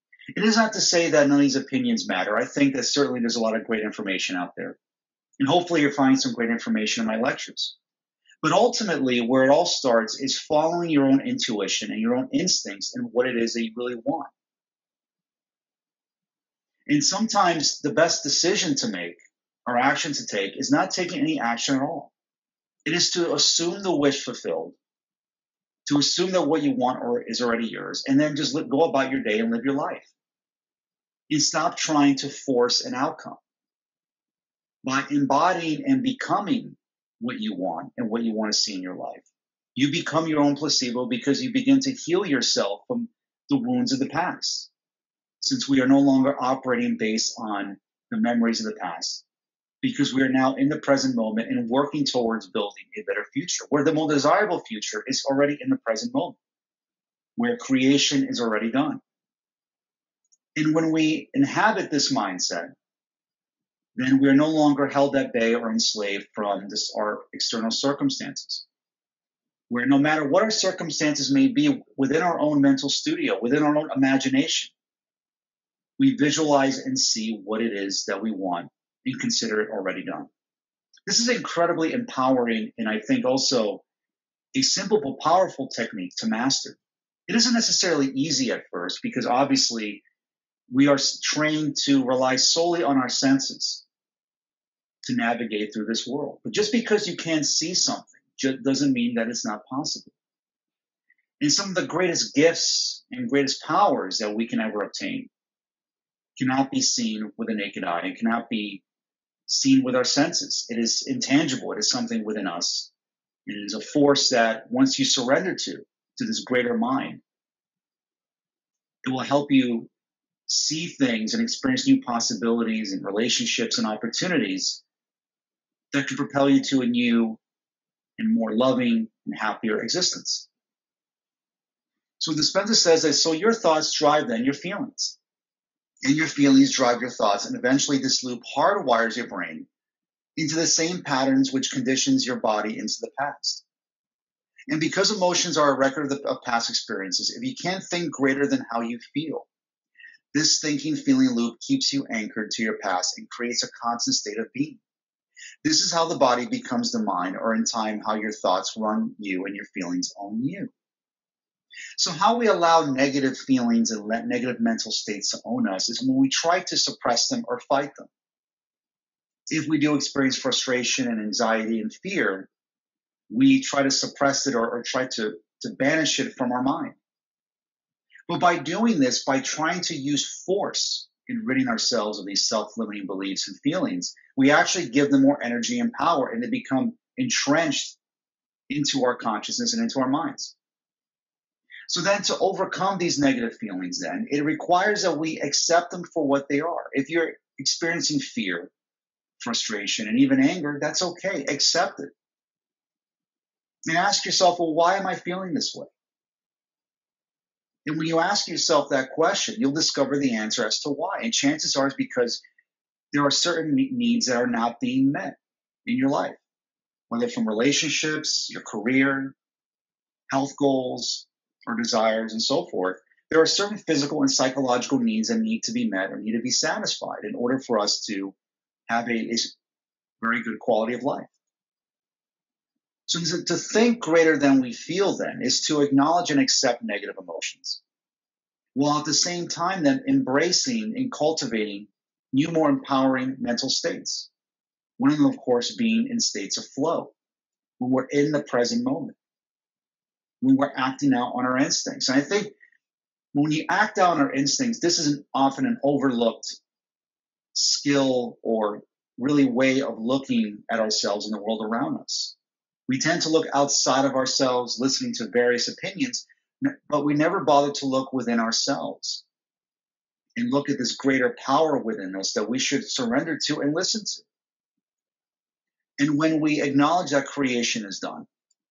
It is not to say that none of these opinions matter. I think that certainly there's a lot of great information out there. And hopefully you're finding some great information in my lectures. But ultimately, where it all starts is following your own intuition and your own instincts and what it is that you really want. And sometimes the best decision to make or action to take is not taking any action at all. It is to assume the wish fulfilled, to assume that what you want or is already yours, and then just go about your day and live your life. And stop trying to force an outcome. By embodying and becoming what you want and what you want to see in your life, you become your own placebo because you begin to heal yourself from the wounds of the past since we are no longer operating based on the memories of the past, because we are now in the present moment and working towards building a better future, where the more desirable future is already in the present moment, where creation is already done. And when we inhabit this mindset, then we are no longer held at bay or enslaved from this, our external circumstances. Where no matter what our circumstances may be within our own mental studio, within our own imagination, we visualize and see what it is that we want and consider it already done. This is incredibly empowering and I think also a simple but powerful technique to master. It isn't necessarily easy at first because obviously we are trained to rely solely on our senses to navigate through this world. But just because you can't see something doesn't mean that it's not possible. And some of the greatest gifts and greatest powers that we can ever obtain cannot be seen with a naked eye. and cannot be seen with our senses. It is intangible. It is something within us. It is a force that once you surrender to, to this greater mind, it will help you see things and experience new possibilities and relationships and opportunities that can propel you to a new and more loving and happier existence. So Dispenza says that so your thoughts drive then your feelings and your feelings drive your thoughts, and eventually this loop hardwires your brain into the same patterns which conditions your body into the past. And because emotions are a record of, the, of past experiences, if you can't think greater than how you feel, this thinking feeling loop keeps you anchored to your past and creates a constant state of being. This is how the body becomes the mind, or in time, how your thoughts run you and your feelings own you. So, how we allow negative feelings and negative mental states to own us is when we try to suppress them or fight them. If we do experience frustration and anxiety and fear, we try to suppress it or, or try to, to banish it from our mind. But by doing this, by trying to use force in ridding ourselves of these self limiting beliefs and feelings, we actually give them more energy and power and they become entrenched into our consciousness and into our minds. So then to overcome these negative feelings, then it requires that we accept them for what they are. If you're experiencing fear, frustration, and even anger, that's okay. Accept it. And ask yourself, well, why am I feeling this way? And when you ask yourself that question, you'll discover the answer as to why. And chances are it's because there are certain needs that are not being met in your life, whether from relationships, your career, health goals, or desires, and so forth. There are certain physical and psychological needs that need to be met or need to be satisfied in order for us to have a, a very good quality of life. So to think greater than we feel then is to acknowledge and accept negative emotions, while at the same time then embracing and cultivating new, more empowering mental states. One of them, of course, being in states of flow, when we're in the present moment, when we're acting out on our instincts. And I think when you act out on our instincts, this is often an overlooked skill or really way of looking at ourselves and the world around us. We tend to look outside of ourselves, listening to various opinions, but we never bother to look within ourselves and look at this greater power within us that we should surrender to and listen to. And when we acknowledge that creation is done,